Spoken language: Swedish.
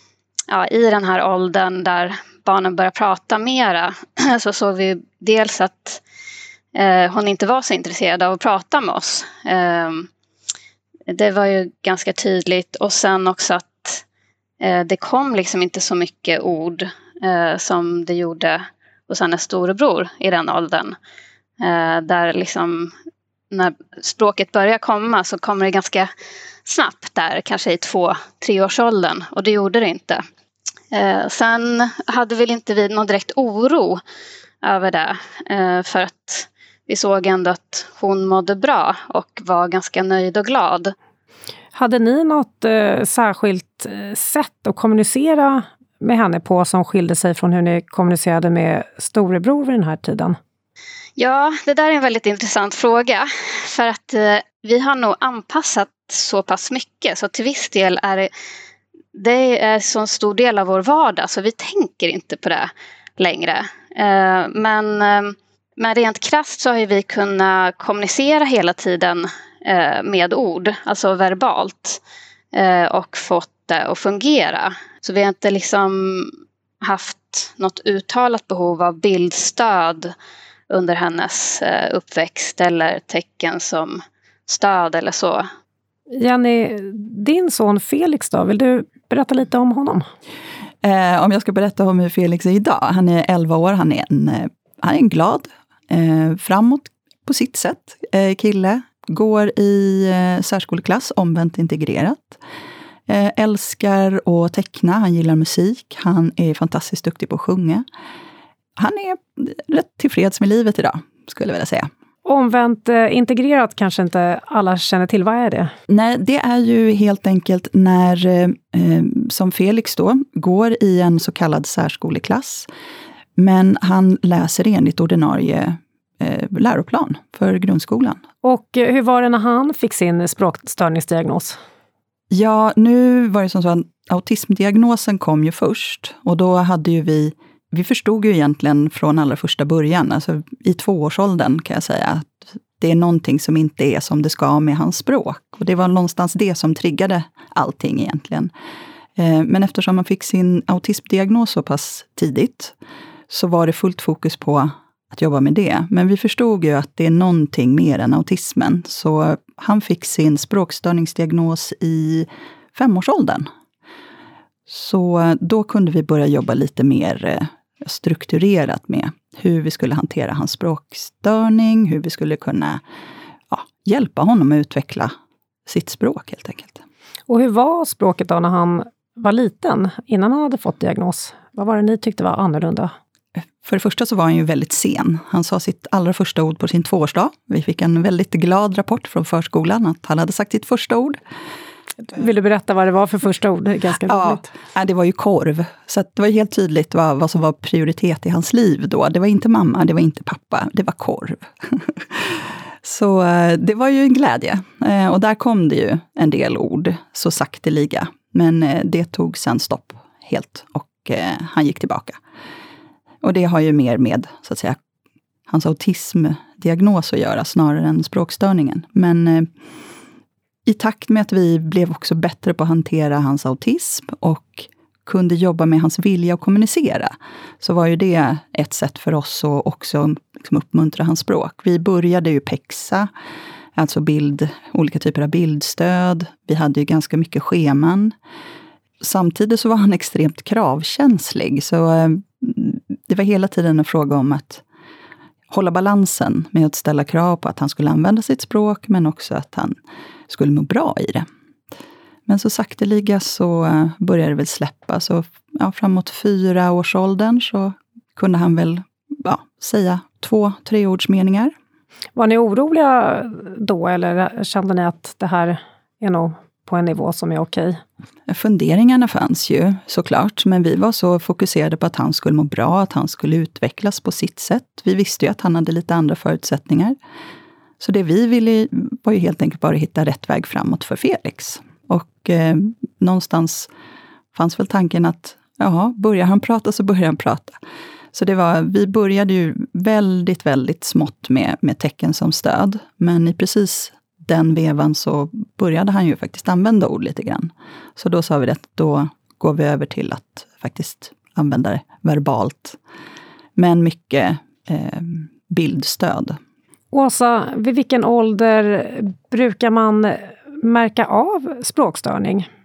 ja, i den här åldern där barnen börjar prata mera så såg vi dels att eh, hon inte var så intresserad av att prata med oss. Eh, det var ju ganska tydligt och sen också att eh, det kom liksom inte så mycket ord eh, som det gjorde hos hennes storebror i den åldern. Eh, där liksom när språket börjar komma så kommer det ganska snabbt där, kanske i två, treårsåldern och det gjorde det inte. Eh, sen hade väl inte vi någon direkt oro över det eh, för att vi såg ändå att hon mådde bra och var ganska nöjd och glad. Hade ni något eh, särskilt sätt att kommunicera med henne på som skilde sig från hur ni kommunicerade med storebror vid den här tiden? Ja, det där är en väldigt intressant fråga. För att eh, vi har nog anpassat så pass mycket så till viss del är det, det är så stor del av vår vardag så vi tänker inte på det längre. Eh, men eh, men rent krasst så har vi kunnat kommunicera hela tiden eh, med ord, alltså verbalt. Och fått det att fungera. Så vi har inte liksom haft något uttalat behov av bildstöd under hennes uppväxt eller tecken som stöd eller så. Jenny, din son Felix då, vill du berätta lite om honom? Eh, om jag ska berätta om hur Felix är idag. Han är 11 år, han är en, eh, han är en glad, eh, framåt på sitt sätt eh, kille. Går i eh, särskoleklass, omvänt integrerat. Eh, älskar att teckna, han gillar musik, han är fantastiskt duktig på att sjunga. Han är rätt tillfreds med livet idag, skulle jag vilja säga. Omvänt eh, integrerat kanske inte alla känner till. Vad är det? Nej, det är ju helt enkelt när, eh, som Felix då, går i en så kallad särskoleklass. Men han läser enligt ordinarie eh, läroplan för grundskolan. Och eh, hur var det när han fick sin språkstörningsdiagnos? Ja, nu var det som så att autismdiagnosen kom ju först och då hade ju vi vi förstod ju egentligen från allra första början, alltså i tvåårsåldern kan jag säga, att det är någonting som inte är som det ska med hans språk. Och det var någonstans det som triggade allting egentligen. Eh, men eftersom han fick sin autismdiagnos så pass tidigt, så var det fullt fokus på att jobba med det. Men vi förstod ju att det är någonting mer än autismen. Så han fick sin språkstörningsdiagnos i femårsåldern. Så då kunde vi börja jobba lite mer eh, strukturerat med hur vi skulle hantera hans språkstörning, hur vi skulle kunna ja, hjälpa honom att utveckla sitt språk helt enkelt. Och hur var språket då när han var liten, innan han hade fått diagnos? Vad var det ni tyckte var annorlunda? för det första så var han ju väldigt sen. Han sa sitt allra första ord på sin tvåårsdag. Vi fick en väldigt glad rapport från förskolan att han hade sagt sitt första ord. Vill du berätta vad det var för första ord? Ganska ja, det var ju korv. Så det var helt tydligt vad, vad som var prioritet i hans liv då. Det var inte mamma, det var inte pappa, det var korv. så eh, det var ju en glädje. Eh, och där kom det ju en del ord, så sakteliga. Men eh, det tog sen stopp helt och han gick tillbaka. Och det har ju mer med, så att säga, hans autismdiagnos att göra, snarare än språkstörningen. Men i takt med att vi blev också bättre på att hantera hans autism och kunde jobba med hans vilja att kommunicera, så var ju det ett sätt för oss att också liksom uppmuntra hans språk. Vi började ju PEXA, alltså bild, olika typer av bildstöd. Vi hade ju ganska mycket scheman. Samtidigt så var han extremt kravkänslig, så eh, det var hela tiden en fråga om att hålla balansen med att ställa krav på att han skulle använda sitt språk, men också att han skulle må bra i det. Men så sakteliga så eh, började det väl släppa. Så ja, framåt fyra årsåldern så kunde han väl ja, säga två, treordsmeningar. Var ni oroliga då eller kände ni att det här är nog på en nivå som är okej? Funderingarna fanns ju såklart, men vi var så fokuserade på att han skulle må bra, att han skulle utvecklas på sitt sätt. Vi visste ju att han hade lite andra förutsättningar. Så det vi ville var ju helt enkelt bara hitta rätt väg framåt för Felix. Och eh, någonstans fanns väl tanken att, ja, börjar han prata så börjar han prata. Så det var, vi började ju väldigt, väldigt smått med, med tecken som stöd. Men i precis den vevan så började han ju faktiskt använda ord lite grann. Så då sa vi att då går vi över till att faktiskt använda det verbalt. Men mycket eh, bildstöd. Åsa, vid vilken ålder brukar man märka av språkstörning?